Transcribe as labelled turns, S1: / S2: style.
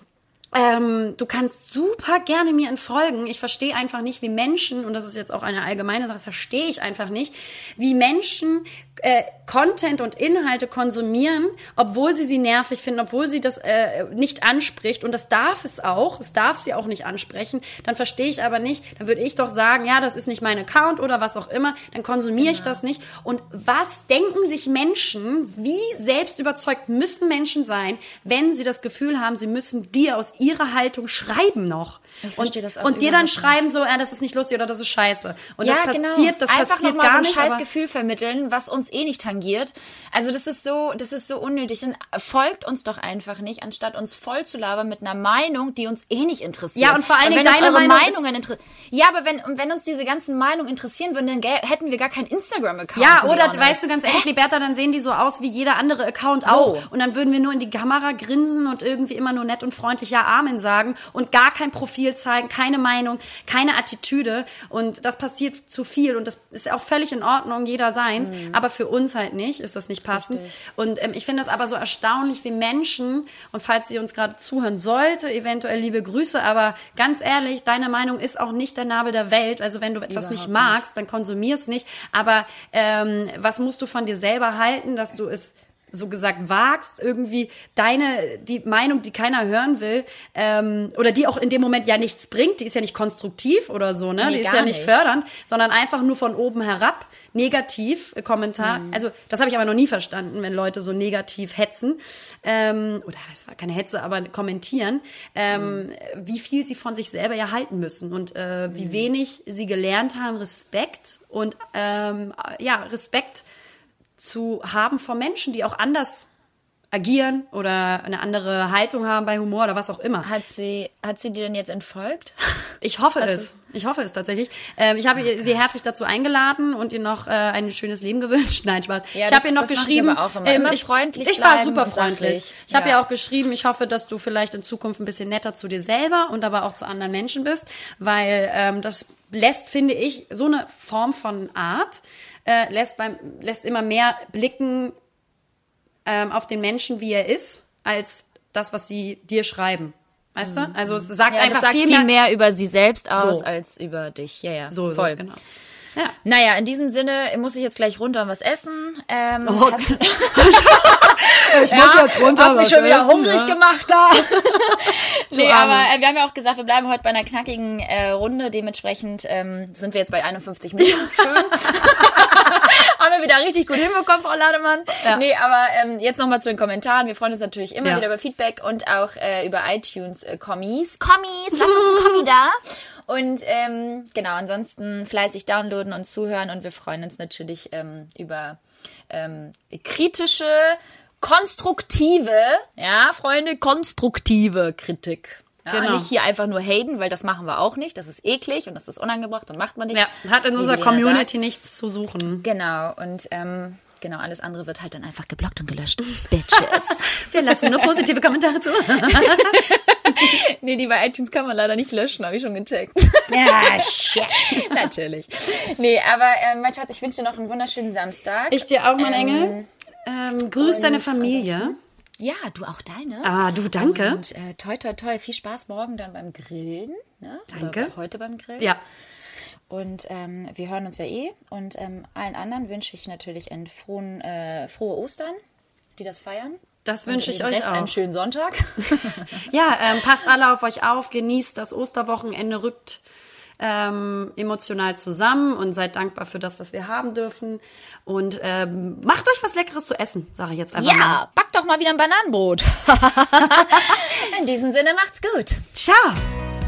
S1: Ähm, du kannst super gerne mir entfolgen. Ich verstehe einfach nicht, wie Menschen, und das ist jetzt auch eine allgemeine Sache, verstehe ich einfach nicht, wie Menschen äh, Content und Inhalte konsumieren, obwohl sie sie nervig finden, obwohl sie das äh, nicht anspricht. Und das darf es auch, es darf sie auch nicht ansprechen. Dann verstehe ich aber nicht, dann würde ich doch sagen, ja, das ist nicht mein Account oder was auch immer, dann konsumiere ich das nicht. Und was denken sich Menschen, wie selbst überzeugt müssen Menschen sein, wenn sie das Gefühl haben, sie müssen dir aus ihrer Haltung schreiben noch.
S2: Ich verstehe
S1: und,
S2: das auch
S1: und dir dann
S2: nicht.
S1: schreiben so, ja, das ist nicht lustig oder das ist scheiße. Und
S2: ja,
S1: das
S2: genau.
S1: passiert, das
S2: Einfach
S1: passiert
S2: nochmal so
S1: gar
S2: ein
S1: nicht.
S2: scheiß
S1: aber-
S2: Gefühl vermitteln, was uns eh nicht tangiert. Also das ist so, das ist so unnötig. Dann folgt uns doch einfach nicht, anstatt uns voll zu labern mit einer Meinung, die uns eh nicht interessiert.
S1: Ja, und vor allen Dingen deine Meinung
S2: Meinungen interessieren. Ja, aber wenn, wenn uns diese ganzen Meinungen interessieren würden, dann hätten wir gar keinen Instagram-Account.
S1: Ja, oder weißt du ganz ehrlich, Liberta, dann sehen die so aus wie jeder andere Account auch. Und dann würden wir nur in die Kamera grinsen und irgendwie immer nur nett und freundlich Ja, Amen sagen und gar kein Profil zeigen, keine Meinung, keine Attitüde. Und das passiert zu viel und das ist auch völlig in Ordnung, jeder seins. Aber für uns halt nicht, ist das nicht passend.
S2: Richtig.
S1: Und ähm, ich finde das aber so erstaunlich, wie Menschen, und falls sie uns gerade zuhören sollte, eventuell liebe Grüße, aber ganz ehrlich, deine Meinung ist auch nicht der Nabel der Welt. Also wenn du etwas nicht magst, dann konsumier es nicht. Aber ähm, was musst du von dir selber halten, dass du es so gesagt wagst, irgendwie deine, die Meinung, die keiner hören will, ähm, oder die auch in dem Moment ja nichts bringt, die ist ja nicht konstruktiv oder so, ne?
S2: Nee,
S1: die ist ja nicht,
S2: nicht.
S1: fördernd, sondern einfach nur von oben herab, negativ, äh, Kommentar.
S2: Mhm.
S1: Also das habe ich aber noch nie verstanden, wenn Leute so negativ hetzen. Ähm, oder es war keine Hetze, aber kommentieren, ähm,
S2: Mhm.
S1: wie viel sie von sich selber ja halten müssen und äh,
S2: Mhm.
S1: wie wenig sie gelernt haben, Respekt und ähm, ja, Respekt zu haben vor Menschen, die auch anders agieren oder eine andere Haltung haben bei Humor oder was auch immer.
S2: Hat sie, hat sie dir denn jetzt entfolgt?
S1: Ich hoffe es. Ich hoffe es tatsächlich. Ähm, ich habe ihr- sie herzlich dazu eingeladen und ihr noch äh, ein schönes Leben gewünscht. Nein, Spaß.
S2: Ja,
S1: ich
S2: das-
S1: habe ihr noch
S2: mache ich
S1: geschrieben.
S2: aber auch immer. Immer
S1: ich,
S2: freundlich
S1: Ich war super
S2: und
S1: freundlich. Ich habe
S2: Ja.
S1: ja auch geschrieben, ich hoffe, dass du vielleicht in Zukunft ein bisschen netter zu dir selber und aber auch zu anderen Menschen bist, weil ähm, das lässt, finde ich, so eine Form von Art äh, lässt beim lässt immer mehr blicken ähm, auf den Menschen, wie er ist, als das, was sie dir schreiben. Weißt du? Also es sagt
S2: Mhm. Ja,
S1: einfach
S2: sagt
S1: viel
S2: viel
S1: mehr.
S2: mehr, über sie selbst aus
S1: So.
S2: als über dich. Ja, ja,
S1: so,
S2: voll.
S1: so, genau. Ja.
S2: Naja, in diesem Sinne muss ich jetzt gleich runter und was essen. Ähm,
S1: Oh, Ich muss jetzt runter.
S2: Hast mich schon wieder
S1: essen,
S2: hungrig
S1: ja.
S2: gemacht da. nee, aber äh, wir haben ja auch gesagt, wir bleiben heute bei einer knackigen äh, Runde. Dementsprechend ähm, sind wir jetzt bei 51 Minuten. Schön. haben wir wieder richtig gut hinbekommen, Frau Lademann.
S1: Ja.
S2: Nee, aber ähm, jetzt nochmal zu den Kommentaren. Wir freuen uns natürlich immer
S1: Ja.
S2: wieder über Feedback und auch äh, über iTunes äh, Kommis. Lasst uns ein Kommi da. Und ähm, genau, ansonsten fleißig downloaden und zuhören. Und wir freuen uns natürlich ähm, über ähm, kritische, konstruktive, ja, Freunde, konstruktive Kritik. Ja,
S1: Genau.
S2: Nicht hier einfach nur haten, weil das machen wir auch nicht. Das ist eklig und das ist unangebracht und macht man nicht.
S1: Ja, hat in unserer Community nichts zu suchen.
S2: Sagt. Genau, und ähm, genau, alles andere wird halt dann einfach geblockt und gelöscht. Bitches.
S1: Wir lassen nur positive Kommentare zu.
S2: nee, die bei iTunes kann man leider nicht löschen, habe ich schon gecheckt.
S1: ja, shit.
S2: Natürlich. Nee, aber ähm, mein Schatz, ich wünsche dir noch einen wunderschönen Samstag.
S1: Ich dir auch, mein
S2: Ähm,
S1: Engel. Ähm, grüß deine Familie.
S2: ja, du auch deine.
S1: Ah, du, danke.
S2: Und äh, toi, toi, toi, viel Spaß morgen dann beim Grillen. Ne?
S1: Danke.
S2: Oder heute beim Grillen.
S1: Ja.
S2: Und ähm, wir hören uns ja eh. Und ähm, allen anderen wünsche ich natürlich einen frohen, äh, frohe Ostern, die das feiern.
S1: Das wünsche ich euch
S2: Rest einen
S1: auch.
S2: schönen Sonntag.
S1: Ja, ähm, passt alle auf euch auf, genießt das Osterwochenende, rückt ähm, emotional zusammen und seid dankbar für das, was wir haben dürfen. Und ähm, macht euch was Leckeres zu essen, sage ich jetzt einfach mal.
S2: ja, back doch mal wieder ein Bananenbrot. In diesem Sinne macht's gut.
S1: Ciao.